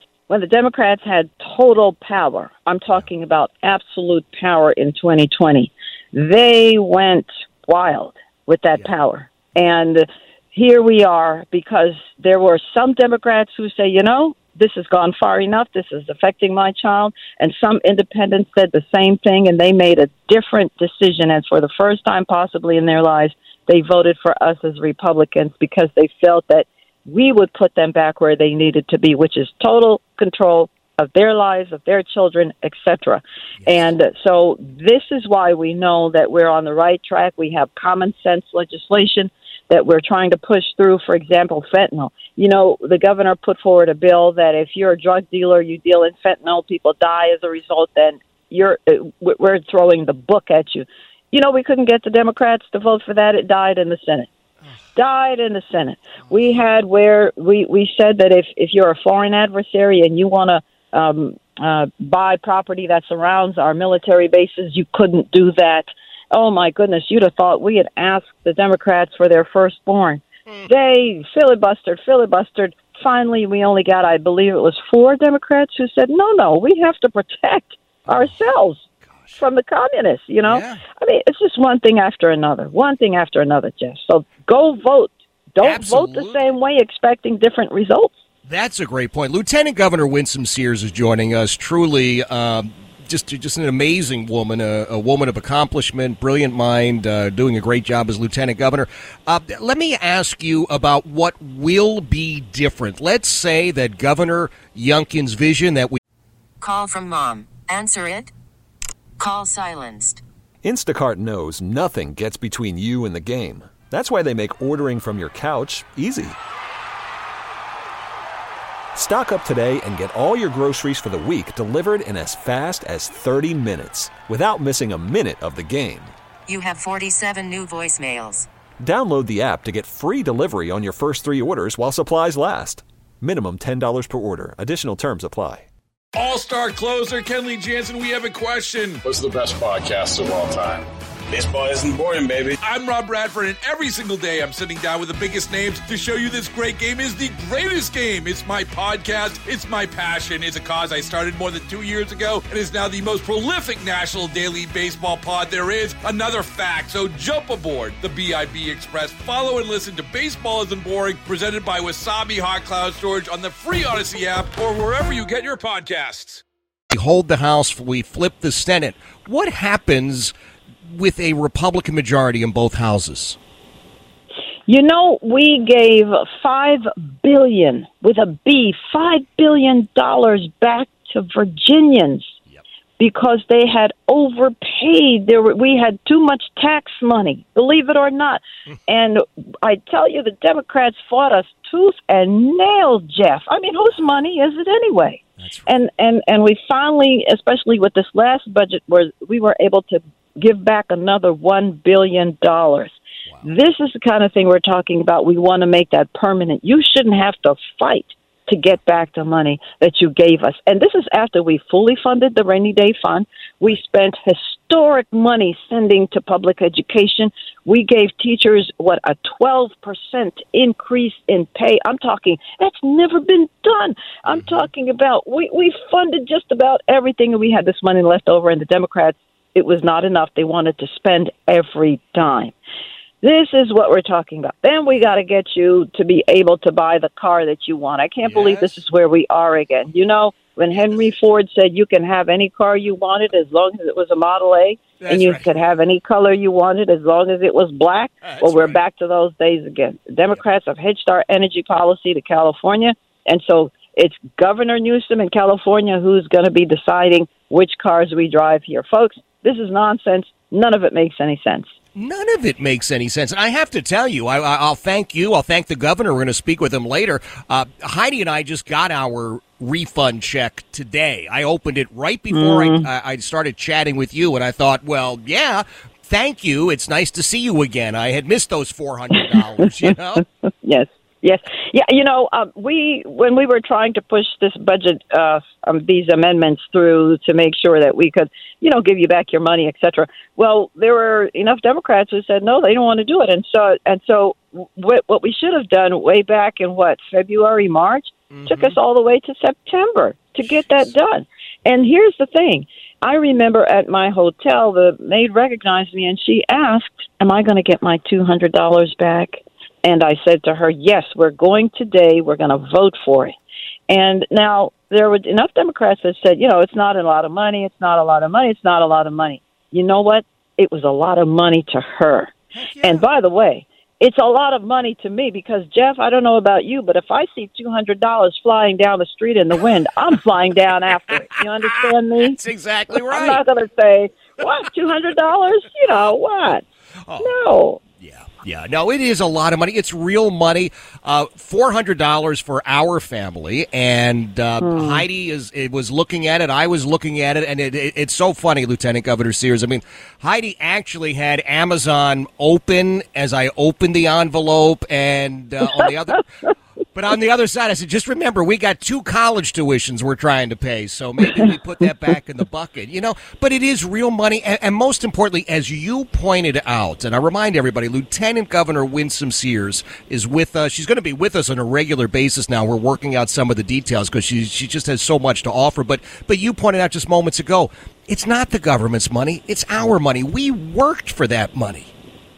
when the Democrats had total power, I'm talking about absolute power in 2020, they went wild with that yeah. power and here we are because there were some Democrats who say, you know, this has gone far enough. This is affecting my child. And some independents said the same thing, and they made a different decision. And for the first time, possibly in their lives, they voted for us as Republicans because they felt that we would put them back where they needed to be, which is total control of their lives, of their children, etc. Yes. And so this is why we know that we're on the right track. We have common sense legislation that we're trying to push through. For example, fentanyl. You know, the governor put forward a bill that if you're a drug dealer, you deal in fentanyl, people die as a result. Then you're uh, we're throwing the book at you. You know, we couldn't get the Democrats to vote for that. It died in the Senate died in the Senate. We had where we we said that if if you're a foreign adversary and you want to um, uh, buy property that surrounds our military bases, you couldn't do that. Oh my goodness, you'd have thought we had asked the Democrats for their firstborn. Mm. They filibustered, filibustered. Finally, we only got, I believe it was four Democrats who said, no, no, we have to protect ourselves from the communists, you know? Yeah. I mean, it's just one thing after another, one thing after another, Jeff. So go vote. Don't Absolutely. vote the same way expecting different results. That's a great point. Lieutenant Governor Winsome Sears is joining us. Truly, um, just just an amazing woman, a, a, woman of accomplishment, brilliant mind, uh, doing a great job as lieutenant governor. Uh, let me ask you about what will be different. Let's say that Governor Youngkin's vision that we call from mom. Answer it. Call silenced. Instacart knows nothing gets between you and the game. That's why they make ordering from your couch easy. Stock up today and get all your groceries for the week delivered in as fast as 30 minutes without missing a minute of the game. You have 47 new voicemails. Download the app to get free delivery on your first three orders while supplies last. Minimum $10 per order. Additional terms apply. All star closer, Kenley Jansen, we have a question. What's the best podcast of all time? Baseball isn't boring, baby. I'm Rob Bradford, and every single day I'm sitting down with the biggest names to show you this great game is the greatest game. It's my podcast, it's my passion. It's a cause I started more than two years ago and is now the most prolific national daily baseball pod there is. Another fact, so jump aboard the BIB Express. Follow and listen to Baseball Isn't Boring, presented by Wasabi Hot Cloud Storage on the free Odyssey app or wherever you get your podcasts. We hold the House, we flip the Senate. What happens? With a Republican majority in both houses? You know, we gave five billion with a B, five billion dollars back to Virginians yep. because they had overpaid. There were, we had too much tax money, believe it or not. and I tell you, the Democrats fought us tooth and nail, Jeff. I mean, whose money is it anyway? Right. And and and we finally, especially with this last budget, where we were able to give back another one billion dollars. Wow. This is the kind of thing we're talking about. We want to make that permanent. You shouldn't have to fight to get back the money that you gave us. And this is after we fully funded the rainy day fund. We spent historic money sending to public education. We gave teachers what a 12% increase in pay. I'm talking that's never been done. I'm mm-hmm. talking about we we funded just about everything and we had this money left over and the Democrats it was not enough. They wanted to spend every dime. This is what we're talking about. Then we got to get you to be able to buy the car that you want. I can't yes. believe this is where we are again. You know, when Henry Ford said you can have any car you wanted as long as it was a Model A, That's and you right. could have any color you wanted as long as it was black. That's well, we're right. back to those days again. The Democrats have hitched our energy policy to California, and so it's Governor Newsom in California who's going to be deciding which cars we drive here. Folks, this is nonsense. None of it makes any sense. None of it makes any sense. And I have to tell you, I, will thank you. I'll thank the governor. We're going to speak with him later. Uh, Heidi and I just got our refund check today. I opened it right before mm. I, I started chatting with you, and I thought, well, yeah, thank you. It's nice to see you again. I had missed those four hundred dollars. You know. yes. Yes, yeah. You know, uh, we when we were trying to push this budget, uh, um, these amendments through to make sure that we could, you know, give you back your money, etc. Well, there were enough Democrats who said no, they don't want to do it, and so and so what, what we should have done way back in what February, March, mm-hmm. took us all the way to September to get that done. And here's the thing: I remember at my hotel, the maid recognized me and she asked, "Am I going to get my two hundred dollars back?" And I said to her, Yes, we're going today. We're going to vote for it. And now there were enough Democrats that said, you know, it's not a lot of money. It's not a lot of money. It's not a lot of money. You know what? It was a lot of money to her. And by the way, it's a lot of money to me because Jeff, I don't know about you, but if I see two hundred dollars flying down the street in the wind, I'm flying down after it. You understand me? That's exactly right. I'm not going to say what two hundred dollars. You know what? Oh. No. Yeah. No, it is a lot of money. It's real money. Uh, Four hundred dollars for our family, and uh, Hmm. Heidi is it was looking at it. I was looking at it, and it, it, it's so funny, Lieutenant Governor Sears. I mean, Heidi actually had Amazon open as I opened the envelope, and uh, on the other. But on the other side, I said, just remember, we got two college tuitions we're trying to pay, so maybe we put that back in the bucket, you know? But it is real money, and, and most importantly, as you pointed out, and I remind everybody, Lieutenant Governor Winsome Sears is with us. She's going to be with us on a regular basis now. We're working out some of the details because she, she just has so much to offer. But, but you pointed out just moments ago, it's not the government's money, it's our money. We worked for that money.